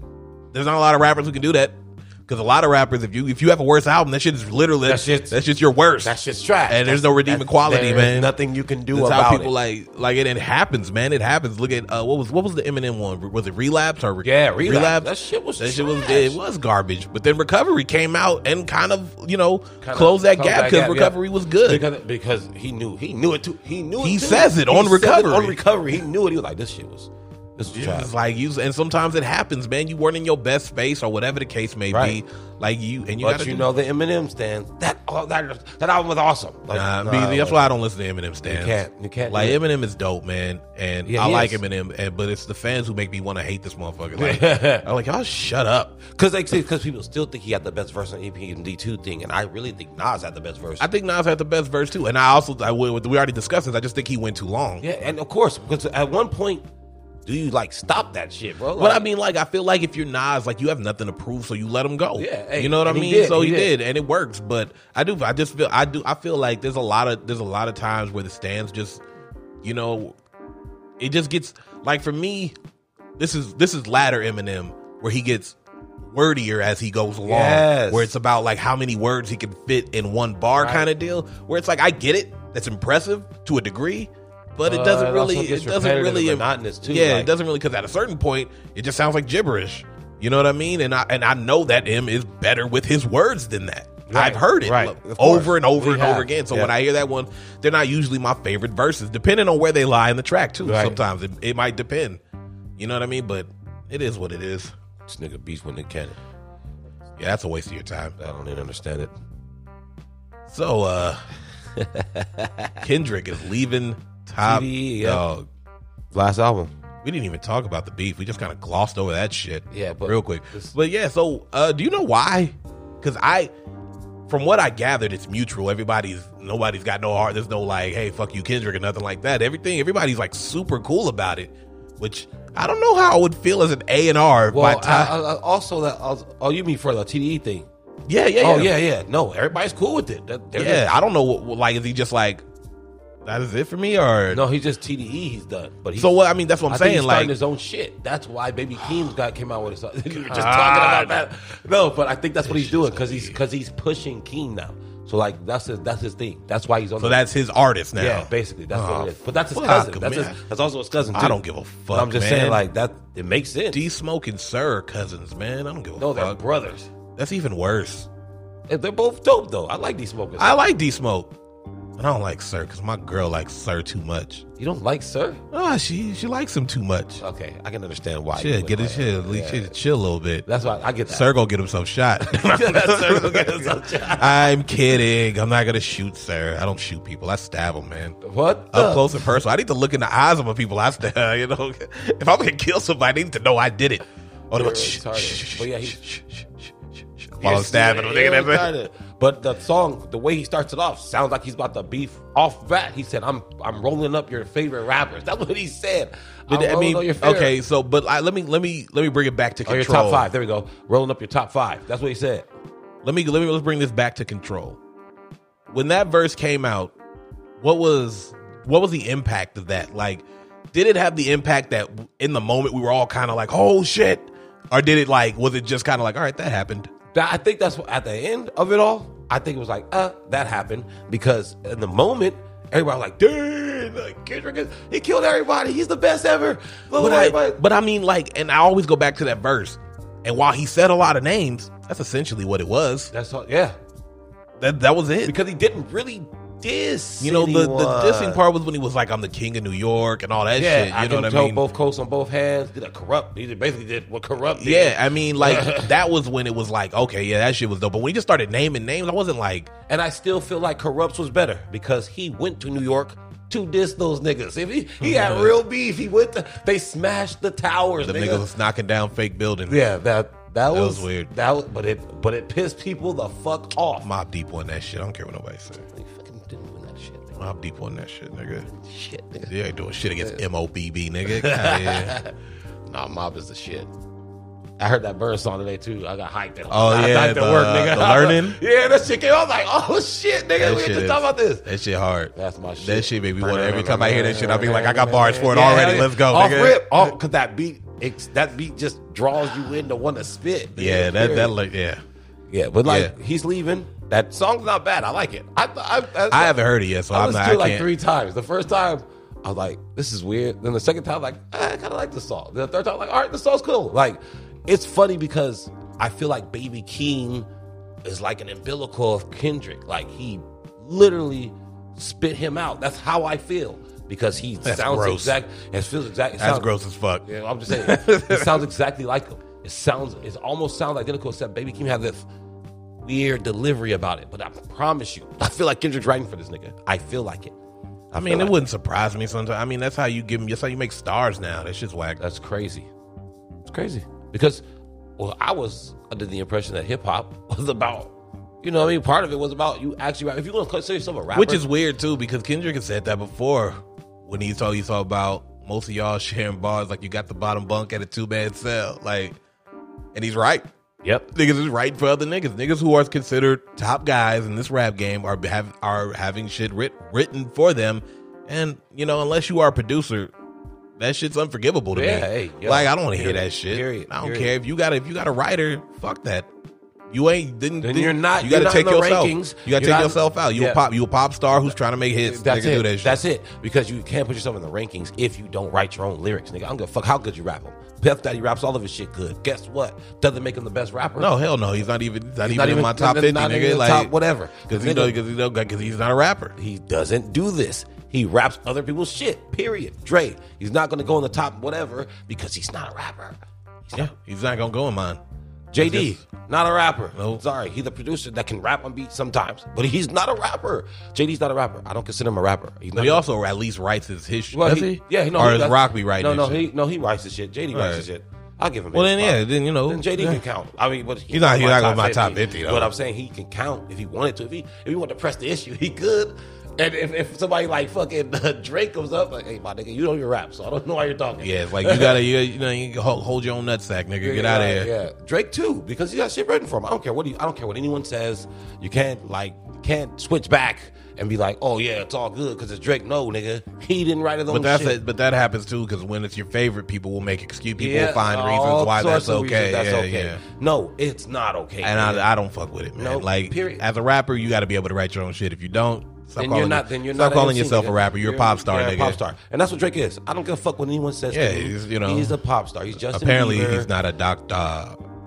There's not a lot of rappers who can do that because a lot of rappers, if you if you have a worse album, that shit is literally That that's, shit's- that's just your worst. That's just trash. And there's no redeeming that's- quality, there's man. Nothing you can do That's about how people it. like like it. It happens, man. It happens. Look at uh, what was what was the Eminem one? Was it Relapse or Yeah, Relapse. That shit was that shit was trash. it was garbage. But then Recovery came out and kind of you know Kinda closed that close gap because yeah. Recovery was good. Because, because he knew he knew it too. He knew it. He too. says it on said Recovery. on recovery, he knew it. He was like, "This shit was this was trash." it's like you and sometimes it happens, man. You weren't in your best space or whatever the case may Right. be. Like you and you but gotta you do- know the Eminem stands. That oh, that that album was awesome. Like, Nah, nah, me- that's like, why I don't listen to Eminem stands. can't- you can't Like do it. Eminem is dope, man, and Yeah, I he like is. Eminem, and, but it's the fans who make me want to hate this motherfucker. Like, I'm like, y'all shut up. Because they because people still think he had the best verse on EP and D two thing, and I really think Nas had the best verse. I think Nas had the best verse too, and I also I, we we already discussed this. I just think he went too long. yeah, and of course, because at one point, do you like stop that shit, bro? But I Like, mean, like, I feel like if you're Nas, like, you have nothing to prove, so you let him go. Yeah, hey, you know what I and he mean. did, so he, he did. did. and it works. But I do, I just feel, I do, I feel like there's a lot of there's a lot of times where the stands just, you know, it just gets like for me, this is this is latter Eminem where he gets wordier as he goes along, Yes. where it's about like how many words he can fit in one bar kind of deal. Where it's like, I get it, that's impressive to a degree. But it Uh, doesn't it really, also gets it doesn't repetitive really, and monotonous, too, yeah, it like- doesn't really because at a certain point it just sounds like gibberish. You know what I mean? And I and I know that M is better with his words than that. Right, I've heard it right, lo- of course. over and over We and have, over again. So yeah. when I hear that one, they're not usually my favorite verses, depending on where they lie in the track too. Right. Sometimes it, it might depend. You know what I mean? But it is what it is. this nigga beats when they can. it. Yeah, that's a waste of your time. I don't even understand it. So uh Kendrick is leaving top TDE, yeah. dog. Last album. We didn't even talk about the beef. We just kind of glossed over that shit. Yeah, but real quick. this- But yeah, so uh, do you know why? Because I, from what I gathered, it's mutual. Everybody's nobody's got no heart. There's no like, hey, fuck you, Kendrick, or nothing like that. Everything, everybody's like super cool about it. Which I don't know how I would feel as an A and R. Well, by I, time. I, I- also that. I was- oh, you mean for the TDE thing? yeah, yeah, Oh yeah, yeah. No, everybody's cool with it. That- they're yeah. I don't know. What, what- like, is he just like? That is it for me, or No, he's just TDE. He's done. But he's, so what? I mean, that's what I'm I think saying. he's starting Like, his own shit. That's why Baby Keem's got came out with his. you were just talking about that. No, but I think that's what he's doing because he's because he's pushing Keem now. So like that's his that's his thing. That's why he's on. so the, that's his artist now. Oh, yeah, basically that's what it is. But that's his fuck, cousin. That's, man. his, that's also his cousin. Too. I don't give a fuck. But I'm just man. saying like that. It makes sense. D Smoke and Sir are cousins, man. I don't give a no, they're fuck. brothers. that's even worse. Eh, They're both dope though. I like these smokers. I like D Smoke, and I don't like Sir because my girl likes Sir too much. you don't like Sir? Ah, she she likes him too much. Okay, I can understand why. you Shit, would get like his shit. At that. least Yeah. shit, chill a little bit. That's why I get that. Sir gonna get himself shot. Sir gonna get himself shot. I'm kidding. I'm not gonna shoot Sir. I don't shoot people. I stab them, man. What? Up the- close and personal. I need to look in the eyes of my people. I stab. You know, if I'm gonna kill somebody, I need to know I did it. Oh, You're no, shh, retarded. shh, shh, But yeah, he- shh, shh, shh, shh, shh, shh, while I'm stabbing him. Yeah, Nigga, that's it. retarded. But the song, the way he starts it off, sounds like he's about to beef off bat. He said, "I'm I'm rolling up your favorite rappers." That's what he said. But I'm I mean, rolling up your favorite- okay. So, but I, let me let me let me bring it back to or control. your top five. There we go. Rolling up your top five. That's what he said. Let me let me let's bring this back to control. When that verse came out, what was what was the impact of that? Like, did it have the impact that in the moment we were all kind of like, "Oh shit," or did it like was it just kind of like, "All right, that happened." That, I think that's what, at the end of it all. I think it was like, uh, that happened because in the moment, everybody was like, "Dude, like, Kendrick, is, he killed everybody. He's the best ever." Look But what I, everybody- but I mean, like, and I always go back to that verse. And while he said a lot of names, that's essentially what it was. that's all, yeah, That that was it. because he didn't really diss. You know, the, the anyone. dissing part was when he was like, "I'm the king of New York" and all that Yeah, shit. You I know can what I tell mean? both coasts on both hands. Did a corrupt. He basically did what corrupt. Did. Yeah, I mean, like that was when it was like, okay, yeah, that shit was dope. But when he just started naming names, I wasn't like, and I still feel like corrupts was better because he went to New York to diss those niggas. If he, he had real beef, he went. To, they smashed the towers. the nigga. nigga was knocking down fake buildings. Yeah, that that, was, was weird. That was, but it but it pissed people the fuck off. Mob deep on that shit. I don't care what nobody says. They fucking didn't win that shit. nigga. Mob deep on that shit, nigga. Shit, nigga. They ain't doing shit against MOBB, nigga. Get outta here. Nah, mob is the shit. I heard that bird song today too. I got hyped. At Oh, I yeah, got hyped the- at work, nigga. the learning? yeah, that shit came. I was like, oh shit, nigga. That We shit just is- talking about this. That shit hard. That's my shit. That shit made me want every time I hear that shit, I'll be like, I got bars for it Yeah, already. yeah. Let's go, Off nigga. rip, off because that beat, it's that beat just draws you in to want to spit. nigga. Yeah, that that Period. like yeah. yeah, but like yeah. he's leaving. That song's not bad. I like it. I I, I haven't heard it yet, so I I'm listened not. to I it like can't- three times. The first time, I was like, "This is weird." Then the second time, like, "Ah, I kind of like the song. Then the third time, like, "All right, the song's cool." Like, it's funny because I feel like Baby Keem is like an umbilical of Kendrick. Like he literally spit him out. That's how I feel because he sounds gross. exact. It feels exact. It That's sounds, gross as fuck. yeah, I'm just saying. it sounds exactly like him. It sounds, it almost sounds identical, except Baby Keem had this weird delivery about it. But I promise you, I feel like Kendrick's writing for this nigga. I feel like it. I mean, it wouldn't surprise me sometimes. I mean, that's how you give 'em- That's how you make stars now. That shit's whack. That's crazy. It's crazy because, well, I was under the impression that hip hop was about, you know, what I mean, part of it was about you actually. Rap. If you want to consider yourself a rapper, Which is weird too, because Kendrick has said that before when he told you talk about most of y'all sharing bars, like you got the bottom bunk at a two man cell, like, and he's right. yep, Niggas is right for other niggas. Niggas who are considered top guys in this rap game are have are having shit writ, written for them, and you know unless you are a producer, that shit's unforgivable to Yeah, me. hey, yo, like I don't want to hear period, that shit. period, I don't period. care if you got a, if you got a writer. Fuck that. You ain't didn't. Then didn't- you're not- You you're gotta not take in the yourself. rankings. You gotta You're take not- yourself out. You Yeah. a pop. You a pop star who's trying to make hits. That's Nigga, it. Do that shit. That's it. Because you can't put yourself in the rankings if you don't write your own lyrics, nigga. I don't give a fuck how good you rap them. Puff Daddy raps all of his shit good. Guess what? Doesn't make him the best rapper. no, hell no. He's not even. He's not, He's even, in my top not fifty, even nigga. in the Like top whatever. because Nigga, you know because you know because he's not a rapper. he doesn't do this. He raps other people's shit. Period. Dre. He's not gonna go in the top whatever because he's not a rapper. He's Yeah, he's not gonna go in mine. JD, not a rapper. No. Sorry, he's the producer that can rap on beats sometimes, but he's not a rapper. JD's not a rapper. I don't consider him a rapper. He's not But he also at least writes his history. Well, does he, he, Yeah, he- no, or he is does- Rock be writing? No, no, his shit? he no, he writes his shit. JD Right. writes his shit. I'll give him. Well, his then spot. yeah, then you know, Then JD yeah. can count. I mean, but He's not- he's not gonna be my top 50, though. But I'm saying he can count if he wanted to. If he if he wanted to press the issue, he could. And if, if somebody like fucking uh, Drake comes up, like, hey, my nigga, you don't even rap, so I don't know why you're talking. Yeah, it's like you gotta, you, you know, you can hold, hold your own nutsack, nigga. Get out of yeah, here. Yeah, Drake too, because he got shit written for him. I don't care what he, I don't care what anyone says. You can't like can't switch back and be like, oh yeah, it's all good because it's Drake. No, nigga, he didn't write his own But that's Oh, shit. it. But that happens too because when it's your favorite, people will make excuse. People Yeah, will find all reasons why sorts that's of reasons okay. that's yeah, okay. yeah. No, it's not okay. And nigga. I, I don't fuck with it, man. No, like, period. as a rapper, you got to be able to write your own shit. If you don't, stop then calling you're it- not. Then you're stop not calling MC, yourself nigga. a rapper. You're, a pop star, you're a nigga. pop star, and that's what Drake is. I don't give a fuck what anyone says. to Yeah, me. he's, you know. he's a pop star. He's Justin. Apparently, Bieber. he's not a doctor.